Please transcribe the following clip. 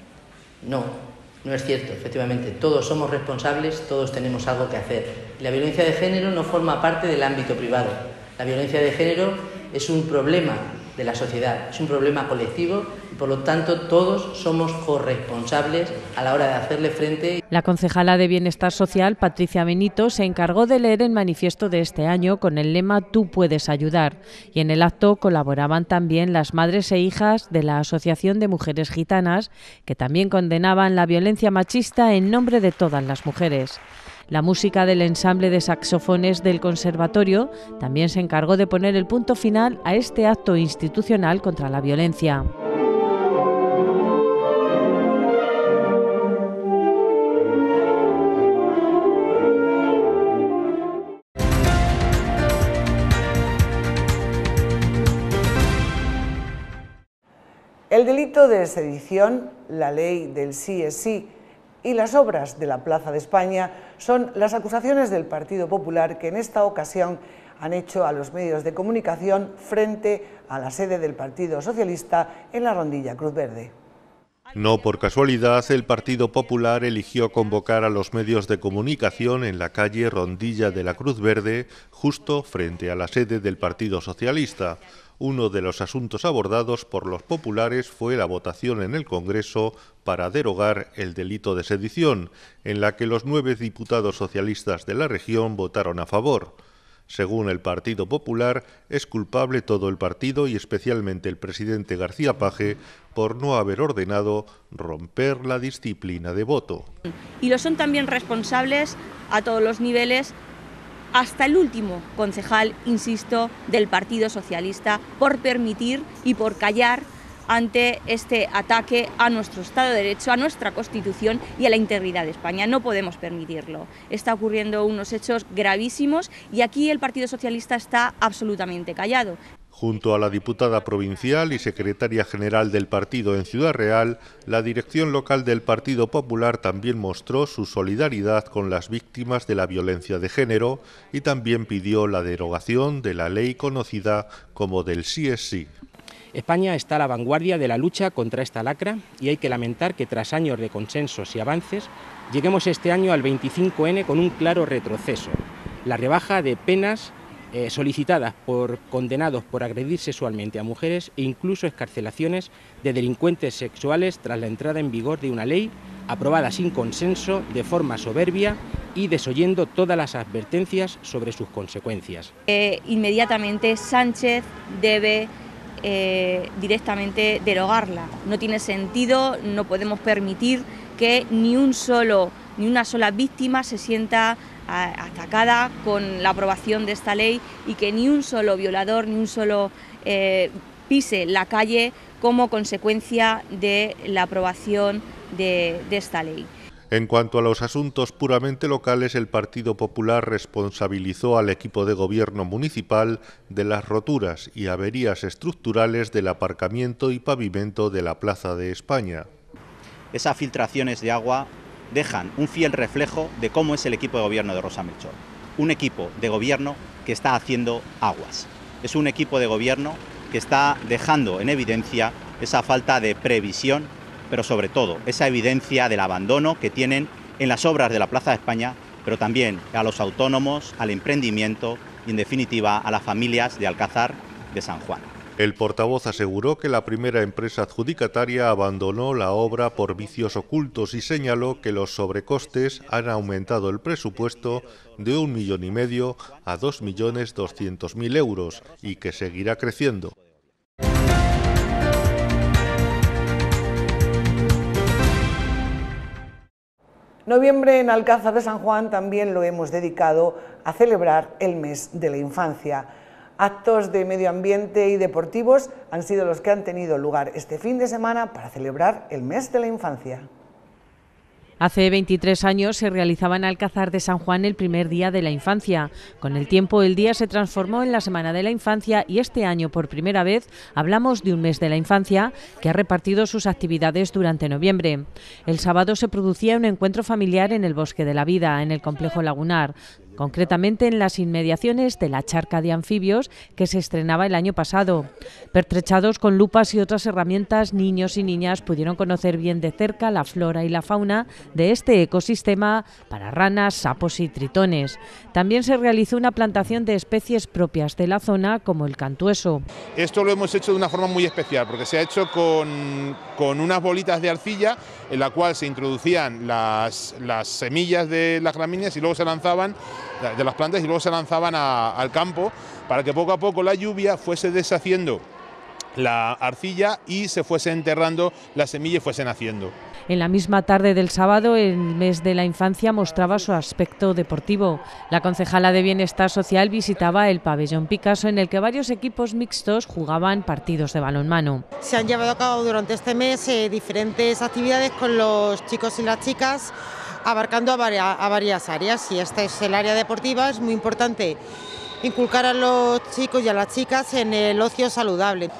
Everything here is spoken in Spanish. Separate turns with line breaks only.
No, no es cierto, efectivamente. Todos somos responsables, todos tenemos algo que hacer. La violencia de género no forma parte del ámbito privado. La violencia de género es un problema de la sociedad, es un problema colectivo y por lo tanto todos somos corresponsables a la hora de hacerle frente.
La concejala de Bienestar Social, Patricia Benito, se encargó de leer el manifiesto de este año con el lema Tú puedes ayudar y en el acto colaboraban también las madres e hijas de la Asociación de Mujeres Gitanas que también condenaban la violencia machista en nombre de todas las mujeres. La música del ensamble de saxofones del Conservatorio también se encargó de poner el punto final a este acto institucional contra la violencia.
El delito de sedición, la ley del sí es sí y las obras de la Plaza de España son las acusaciones del Partido Popular que en esta ocasión han hecho a los medios de comunicación frente a la sede del Partido Socialista en la rondilla Cruz Verde.
No por casualidad, el Partido Popular eligió convocar a los medios de comunicación en la calle Rondilla de la Cruz Verde, justo frente a la sede del Partido Socialista. Uno de los asuntos abordados por los populares fue la votación en el Congreso para derogar el delito de sedición, en la que los nueve diputados socialistas de la región votaron a favor. Según el Partido Popular, es culpable todo el partido y especialmente el presidente García Paje por no haber ordenado romper la disciplina de voto.
Y lo son también responsables a todos los niveles hasta el último concejal, insisto, del Partido Socialista por permitir y por callar ante este ataque a nuestro Estado de Derecho, a nuestra Constitución y a la integridad de España. No podemos permitirlo. Está ocurriendo unos hechos gravísimos y aquí el Partido Socialista está absolutamente callado.
Junto a la diputada provincial y secretaria general del partido en Ciudad Real, la dirección local del Partido Popular también mostró su solidaridad con las víctimas de la violencia de género y también pidió la derogación de la ley conocida como del sí es sí.
España está a la vanguardia de la lucha contra esta lacra y hay que lamentar que tras años de consensos y avances lleguemos este año al 25N con un claro retroceso. La rebaja de penas eh, solicitadas por condenados por agredir sexualmente a mujeres e incluso escarcelaciones de delincuentes sexuales tras la entrada en vigor de una ley aprobada sin consenso, de forma soberbia y desoyendo todas las advertencias sobre sus consecuencias.
Eh, inmediatamente Sánchez debe eh, directamente derogarla. No tiene sentido, no podemos permitir que ni un solo, ni una sola víctima se sienta atacada con la aprobación de esta ley y que ni un solo violador, ni un solo eh, pise la calle como consecuencia de la aprobación de esta ley.
En cuanto a los asuntos puramente locales, el Partido Popular responsabilizó al equipo de gobierno municipal de las roturas y averías estructurales del aparcamiento y pavimento de la Plaza de España.
Esas filtraciones de agua dejan un fiel reflejo de cómo es el equipo de gobierno de Rosa Melchor. Un equipo de gobierno que está haciendo aguas. Es un equipo de gobierno que está dejando en evidencia esa falta de previsión pero sobre todo esa evidencia del abandono que tienen en las obras de la Plaza de España, pero también a los autónomos, al emprendimiento y en definitiva a las familias de Alcázar de San Juan.
El portavoz aseguró que la primera empresa adjudicataria abandonó la obra por vicios ocultos y señaló que los sobrecostes han aumentado el presupuesto de un millón y medio a dos millones doscientos mil euros y que seguirá creciendo.
Noviembre en Alcázar de San Juan también lo hemos dedicado a celebrar el mes de la infancia. Actos de medio ambiente y deportivos han sido los que han tenido lugar este fin de semana para celebrar el mes de la infancia.
Hace 23 años se realizaba en Alcázar de San Juan el primer día de la infancia. Con el tiempo el día se transformó en la Semana de la Infancia y este año por primera vez hablamos de un mes de la infancia que ha repartido sus actividades durante noviembre. El sábado se producía un encuentro familiar en el Bosque de la Vida, en el complejo lagunar, concretamente en las inmediaciones de la charca de anfibios que se estrenaba el año pasado. Pertrechados con lupas y otras herramientas, niños y niñas pudieron conocer bien de cerca la flora y la fauna de este ecosistema para ranas, sapos y tritones. También se realizó una plantación de especies propias de la zona como el cantueso.
Esto lo hemos hecho de una forma muy especial porque se ha hecho con, con unas bolitas de arcilla en la cual se introducían las, las semillas de las gramíneas y luego se lanzaban de las plantas y luego se lanzaban al campo para que poco a poco la lluvia fuese deshaciendo la arcilla y se fuese enterrando las semillas y fuese naciendo.
En la misma tarde del sábado, el mes de la infancia mostraba su aspecto deportivo. La concejala de Bienestar Social visitaba el pabellón Picasso en el que varios equipos mixtos jugaban partidos de balonmano.
Se han llevado a cabo durante este mes eh, diferentes actividades con los chicos y las chicas abarcando a, varias áreas y esta es el área deportiva, es muy importante inculcar a los chicos y a las chicas en el ocio saludable.